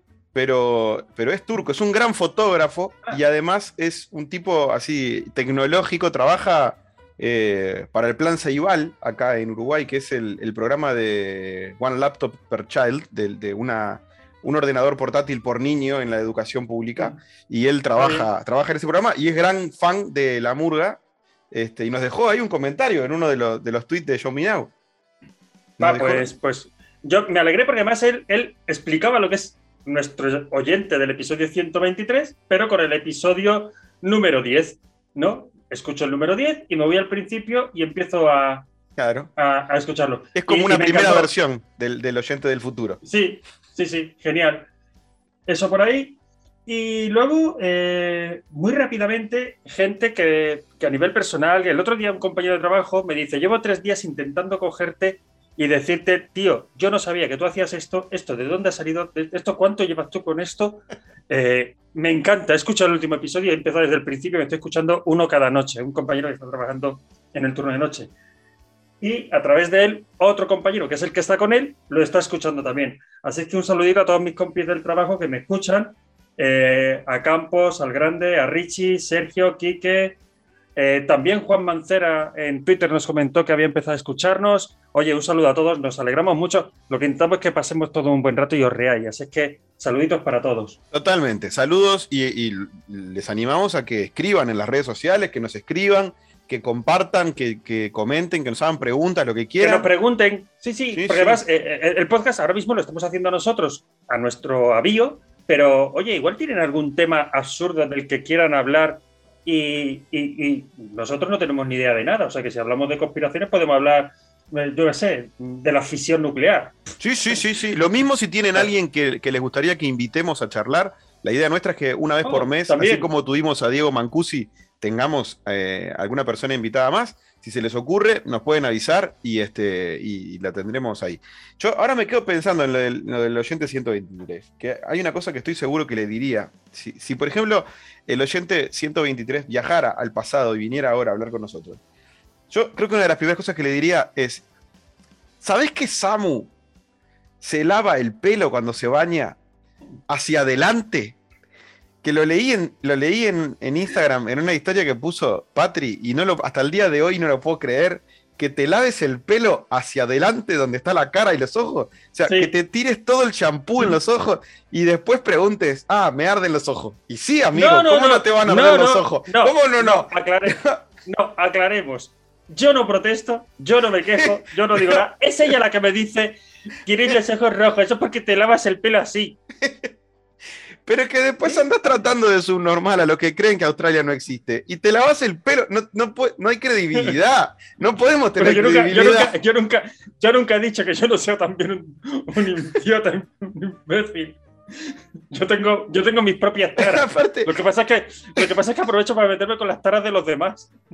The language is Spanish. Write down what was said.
pero, pero es turco, es un gran fotógrafo Ah. y además es un tipo así tecnológico, trabaja eh, para el plan Ceibal acá en Uruguay, que es el, el programa de One Laptop per Child, de, de una, un ordenador portátil por niño en la educación pública, y él trabaja, trabaja en ese programa y es gran fan de la murga. Este, y nos dejó ahí un comentario en uno de los, de los tweets de Show Me Now. Ah, pues, pues yo me alegré porque además él, él explicaba lo que es nuestro oyente del episodio 123, pero con el episodio número 10, ¿no? Escucho el número 10 y me voy al principio y empiezo a, Claro. a, a escucharlo. Es como Y- una y primera encantó. versión del, del oyente del futuro. Sí, sí, sí, genial. Eso por ahí. Y luego, eh, muy rápidamente, gente que, que a nivel personal, el otro día un compañero de trabajo me dice, llevo tres días intentando cogerte y decirte, tío, yo no sabía que tú hacías esto, esto, ¿de dónde ha salido? ¿De ¿Esto cuánto llevas tú con esto? Eh, me encanta, he escuchado el último episodio, he empezado desde el principio, me estoy escuchando uno cada noche, un compañero que está trabajando en el turno de noche. Y a través de él, otro compañero, que es el que está con él, lo está escuchando también. Así que un saludito a todos mis compis del trabajo que me escuchan, eh, a Campos, al Grande, a Richie, Sergio, Quique. Eh, también Juan Mancera en Twitter nos comentó que había empezado a escucharnos. Oye, un saludo a todos, nos alegramos mucho. Lo que intentamos es que pasemos todo un buen rato y os reáis. Así que saluditos para todos. Totalmente. Saludos y, y les animamos a que escriban en las redes sociales, que nos escriban, que compartan, que, que comenten, que nos hagan preguntas, lo que Que quieran. nos pregunten. Sí, sí, Sí, porque sí. además eh, el podcast ahora mismo lo estamos haciendo nosotros a nuestro avío, pero oye, igual tienen algún tema absurdo del que quieran hablar y, y- y nosotros no tenemos ni idea de nada. O sea que si hablamos de conspiraciones podemos hablar, eh, yo qué sé, de la fisión nuclear. Sí, sí, sí, sí. Lo mismo si tienen alguien que, que les gustaría que invitemos a charlar. La idea nuestra es que una vez Oh, por mes, también. así como tuvimos a Diego Mancusi, tengamos eh, alguna persona invitada más. Si se les ocurre, nos pueden avisar y, este, y la tendremos ahí. Yo ahora me quedo pensando en lo del, oyente 123, que hay una cosa que estoy seguro que le diría. Si, si, por ejemplo, el oyente 123 viajara al pasado y viniera ahora a hablar con nosotros, yo creo que una de las primeras cosas que le diría es, ¿sabés que Samu se lava el pelo cuando se baña hacia adelante? Que lo leí en, lo leí en, en Instagram, en una historia que puso Patri, y no lo, hasta el día de hoy no lo puedo creer, que te laves el pelo hacia adelante donde está la cara y los ojos. O sea, Sí. que te tires todo el champú en los ojos y después preguntes, ah, me arden los ojos. Y sí, amigo, ¿cómo no, te van a no, arder los no, ojos? no, ¿Cómo no, no? aclare- no, aclaremos. Yo no protesto, yo no me quejo, yo no digo nada. Es ella la que me dice, tienes los ojos rojos, eso es porque te lavas el pelo así. Pero es que después andas tratando de subnormal a los que creen que Australia no existe. Y te lavas el pelo. No, no, no hay credibilidad. No podemos tener yo nunca, yo, credibilidad. nunca, yo, nunca, yo nunca he dicho que yo no sea también un, un idiota, un imbécil. Yo tengo, yo tengo mis propias taras. Aparte, Lo que, pasa es que, lo que pasa es que aprovecho para meterme con las taras de los demás.